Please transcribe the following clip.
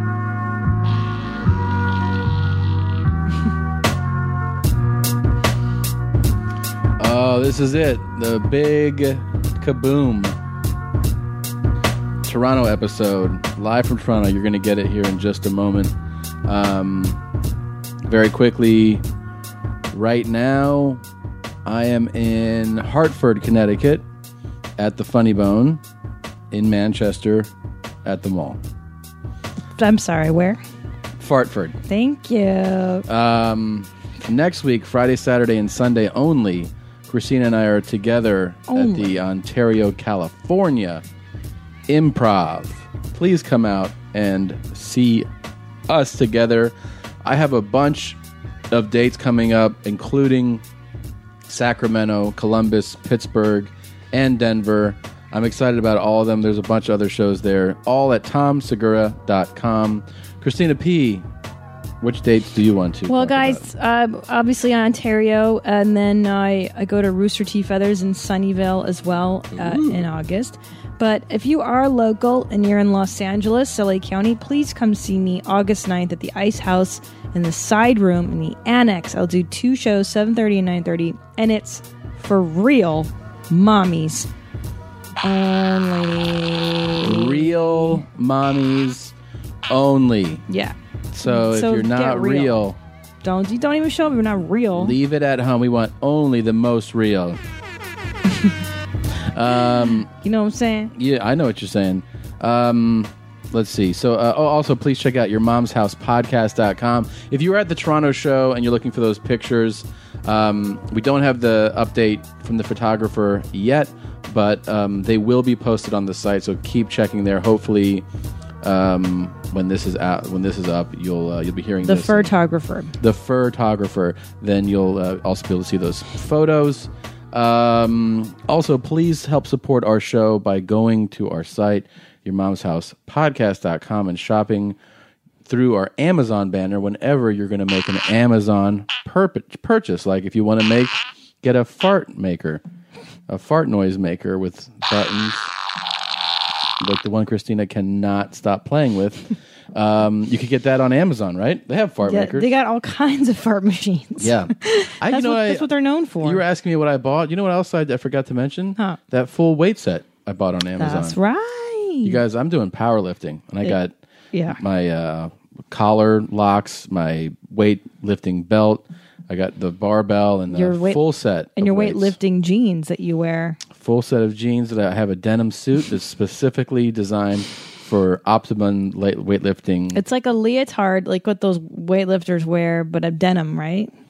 Oh, this is it. The big kaboom. Toronto episode. Live from Toronto. You're going to get it here in just a moment. Um, very quickly, right now, I am in Hartford, Connecticut at the Funny Bone, in Manchester at the mall. I'm sorry, where? Fartford. Thank you. Um, next week, Friday, Saturday, and Sunday only, Christina and I are together at the Ontario, California Improv. Please come out and see us together. I have a bunch of dates coming up, including Sacramento, Columbus, Pittsburgh, and Denver. I'm excited about all of them. There's a bunch of other shows there, all at tomsegura.com. Christina P., which dates do you want to? well, talk about? guys, uh, obviously Ontario, and then I, I go to Rooster Tea Feathers in Sunnyvale as well uh, in August. But if you are local and you're in Los Angeles, LA County, please come see me August 9th at the Ice House in the side room in the annex. I'll do two shows, 7.30 and 9.30, and it's for real mommies and ladies. real mommies only. Yeah. So, So if you're not get real. real, Don't you don't even show up. You're not real. leave it at home. We want only the most real. um, You know what I'm saying? yeah, I know what you're saying. Um, let's see. So, uh, oh, also, please check out your mom's house podcast.com. If you were at the Toronto show and you're looking for those pictures, um, we don't have the update from the photographer yet, but um, they will be posted on the site. So keep checking there. Hopefully, um, when this is out, when this is up, you'll uh, you'll be hearing The this photographer. the photographer, then you'll uh, also be able to see those photos. Um, also, please help support our show by going to our site, your mom's house podcast.com, and shopping through our Amazon banner whenever you're going to make an Amazon perp- purchase. Like if you want to make, get a fart maker, a fart noise maker with buttons like the one Christina cannot stop playing with. Um, you could get that on Amazon, right? They have fart Yeah, makers. they got all kinds of fart machines. Yeah, I, That's, what, that's what they're known for. You were asking me what I bought. You know what else I, I forgot to mention? Huh. That full weight set I bought on Amazon. that's right. You guys, I'm doing powerlifting, and I got yeah. my uh, collar locks, my weightlifting belt. I got the barbell and the Your weight- full set and of your weights. weightlifting jeans that you wear. full set of jeans that I have a denim suit that's specifically designed for optimum la- weightlifting. It's like a leotard, like what those weightlifters wear, but a denim, right?